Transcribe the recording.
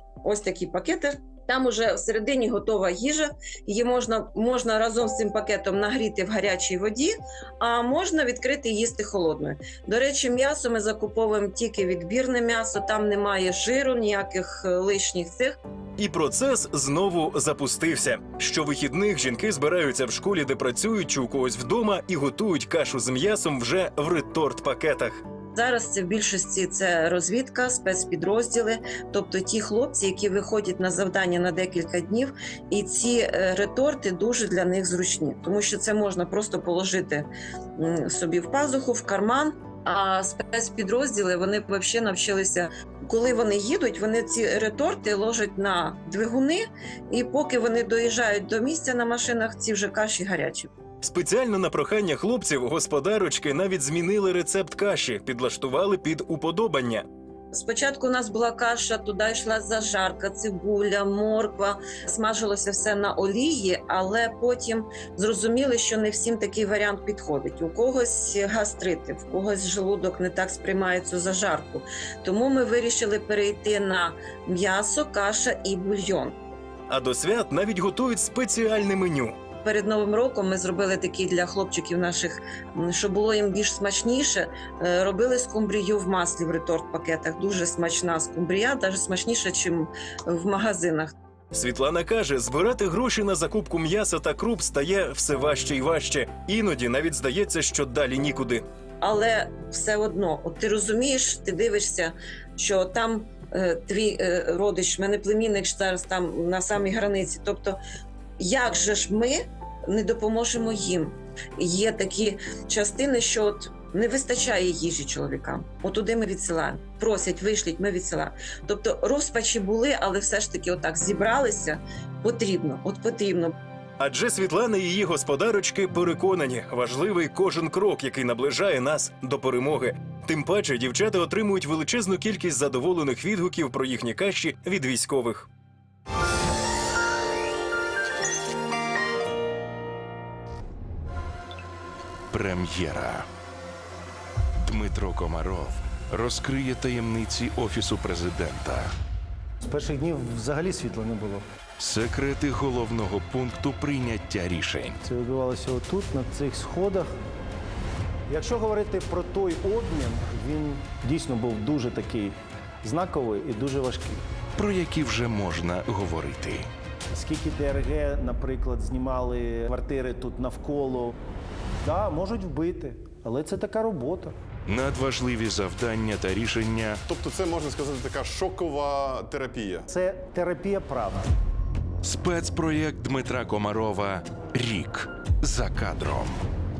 ось такі пакети. Там уже всередині готова їжа. Її можна, можна разом з цим пакетом нагріти в гарячій воді, а можна відкрити і їсти холодною. До речі, м'ясо ми закуповуємо тільки відбірне м'ясо, там немає жиру, ніяких е, лишніх цих. І процес знову запустився. Щовихідних жінки збираються в школі, де працюють, чи у когось вдома, і готують кашу з м'ясом вже в реторт-пакетах. Зараз це в більшості це розвідка, спецпідрозділи, тобто ті хлопці, які виходять на завдання на декілька днів, і ці е, реторти дуже для них зручні, тому що це можна просто положити собі в пазуху, в карман. А спецпідрозділи вони взагалі навчилися, коли вони їдуть, вони ці реторти ложать на двигуни, і поки вони доїжджають до місця на машинах, ці вже каші гарячі. Спеціально на прохання хлопців господарочки навіть змінили рецепт каші, підлаштували під уподобання. Спочатку у нас була каша, туди йшла зажарка, цибуля, морква. Смажилося все на олії, але потім зрозуміли, що не всім такий варіант підходить. У когось гастрити, в когось желудок не так сприймає цю зажарку. Тому ми вирішили перейти на м'ясо, каша і бульйон. А до свят навіть готують спеціальне меню. Перед новим роком ми зробили такі для хлопчиків наших, щоб було їм більш смачніше. е, Робили скумбрію в маслі в реторт-пакетах. Дуже смачна скумбрія, навіть смачніша, ніж в магазинах. Світлана каже, збирати гроші на закупку м'яса та круп стає все важче і важче. Іноді навіть здається, що далі нікуди. але все одно, от ти розумієш, ти дивишся, що там е, твій е, родич, мене племінник зараз там на самій границі. Тобто, як же ж ми не допоможемо їм? Є такі частини, що от не вистачає їжі чоловікам. От туди ми відсилаємо. Просять, вишліть, ми відсилаємо. Тобто розпачі були, але все ж таки, отак зібралися. Потрібно, от потрібно. Адже Світлана і її господарочки переконані, важливий кожен крок, який наближає нас до перемоги. Тим паче дівчата отримують величезну кількість задоволених відгуків про їхні каші від військових. Прем'єра. Дмитро Комаров розкриє таємниці Офісу президента, З перших днів взагалі світла не було. секрети головного пункту прийняття рішень. Це відбувалося отут, на цих сходах. Якщо говорити про той обмін, він дійсно був дуже такий знаковий і дуже важкий. про які вже можна говорити. Скільки ДРГ, наприклад, знімали квартири тут навколо, да, можуть вбити, але це така робота. Надважливі завдання та рішення Тобто, це можна сказати така шокова терапія. Це терапія правди. Спецпроєкт Дмитра Комарова Рік за кадром.